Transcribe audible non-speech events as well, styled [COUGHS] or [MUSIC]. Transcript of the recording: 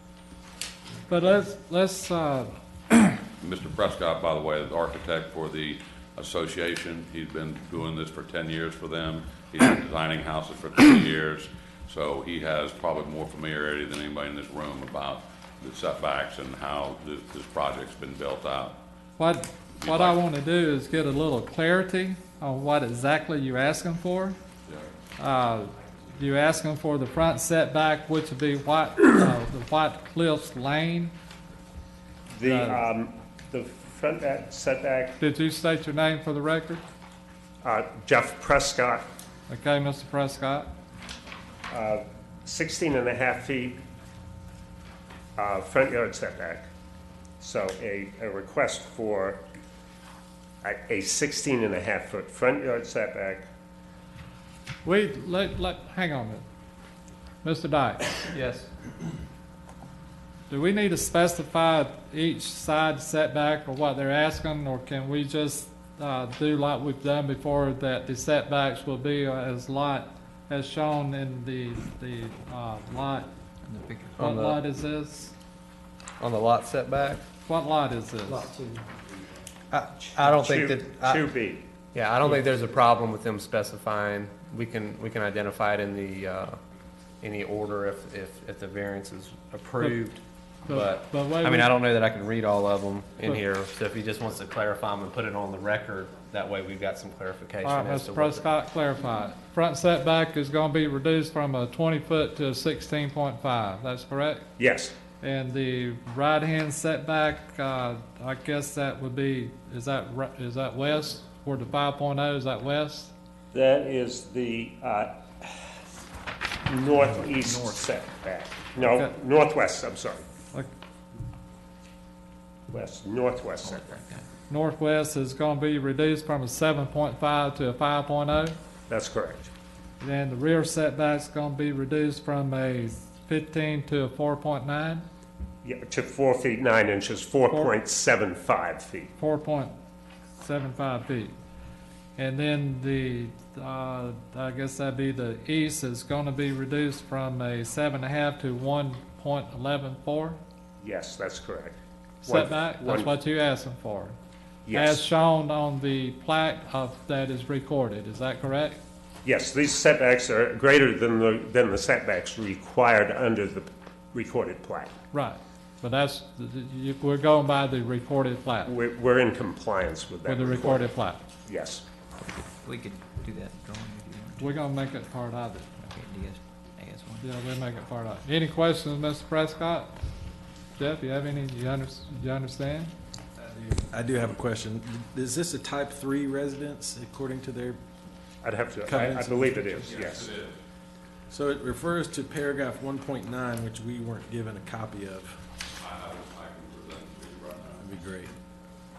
But let's, let's, uh, Mr. Prescott, by the way, is the architect for the association. He's been doing this for 10 years for them. He's been designing houses for 10 [COUGHS] years, so he has probably more familiarity than anybody in this room about the setbacks and how this, this project's been built out. what, what I want to do is get a little clarity on what exactly you're asking for. Uh, You're asking for the front setback, which would be White, uh, the White Cliffs Lane. The, Uh, um, the front back setback, Did you state your name for the record? uh, Jeff Prescott, Okay, Mr. Prescott. 16 and a half feet, uh, front yard setback. So a, a request for a, a 16 and a half foot front yard setback. We, let, let, hang on a minute. Mr. Dyke, Yes. do we need to specify each side setback or what they're asking? Or can we just, uh, do like we've done before, that the setbacks will be as lot, as shown in the, the, uh, lot? What On lot the, is this? on the lot setback? What lot is this? I, I don't think that, uh, Two- Two I- B, yeah, I don't think there's a problem with them specifying. We can, we can identify it in the, uh, in the order if, if, if the variance is approved. But, But wait, I mean, I wait. don't know that I can read all of them in But- here, so if he just wants to clarify them and put it on the record, that way we've got some clarification All right, as to Mr. what. the- Prescott, clarify. it. Front setback is gonna be reduced from a twenty foot to a sixteen point five, that's correct? yes, And the right-hand setback, uh, I guess that would be, is that, ri- is that west? Where the five oh, is that west? that is the, uh, northeast setback. No, Okay. northwest, I'm sorry, Like, west, northwest setback, Northwest is gonna be reduced from a seven point five to a five oh. that's correct. Then the rear setback's gonna be reduced from a fifteen to a four point nine, Yeah, to four feet nine inches, four point seven five feet. four point seven five feet. And then the, uh, I guess that'd be the east is gonna be reduced from a seven and a half to one point eleven four. Yes, that's correct. One- setback, that's one- what you're asking for. As Yes, shown on the plaque of, that is recorded, is that correct? yes, these setbacks are greater than the, than the setbacks required under the recorded plat. Right, but that's, th- th- you- we're going by the recorded plaque, We're, we're in compliance with that. with the record. recorded plaque. Yes. We could do that drawing if you want. We're gonna make it part of it. Okay, do you guys, I Yeah, we'll make it part of it. Any questions, Mr. Prescott? Jeff, you have any, you under, you understand? I do have a question. Is this a type three residence according to their, I'd have to, I, I Covenants and believe it is, yes. so it refers to paragraph one point nine, which we weren't given a copy of. That'd be great.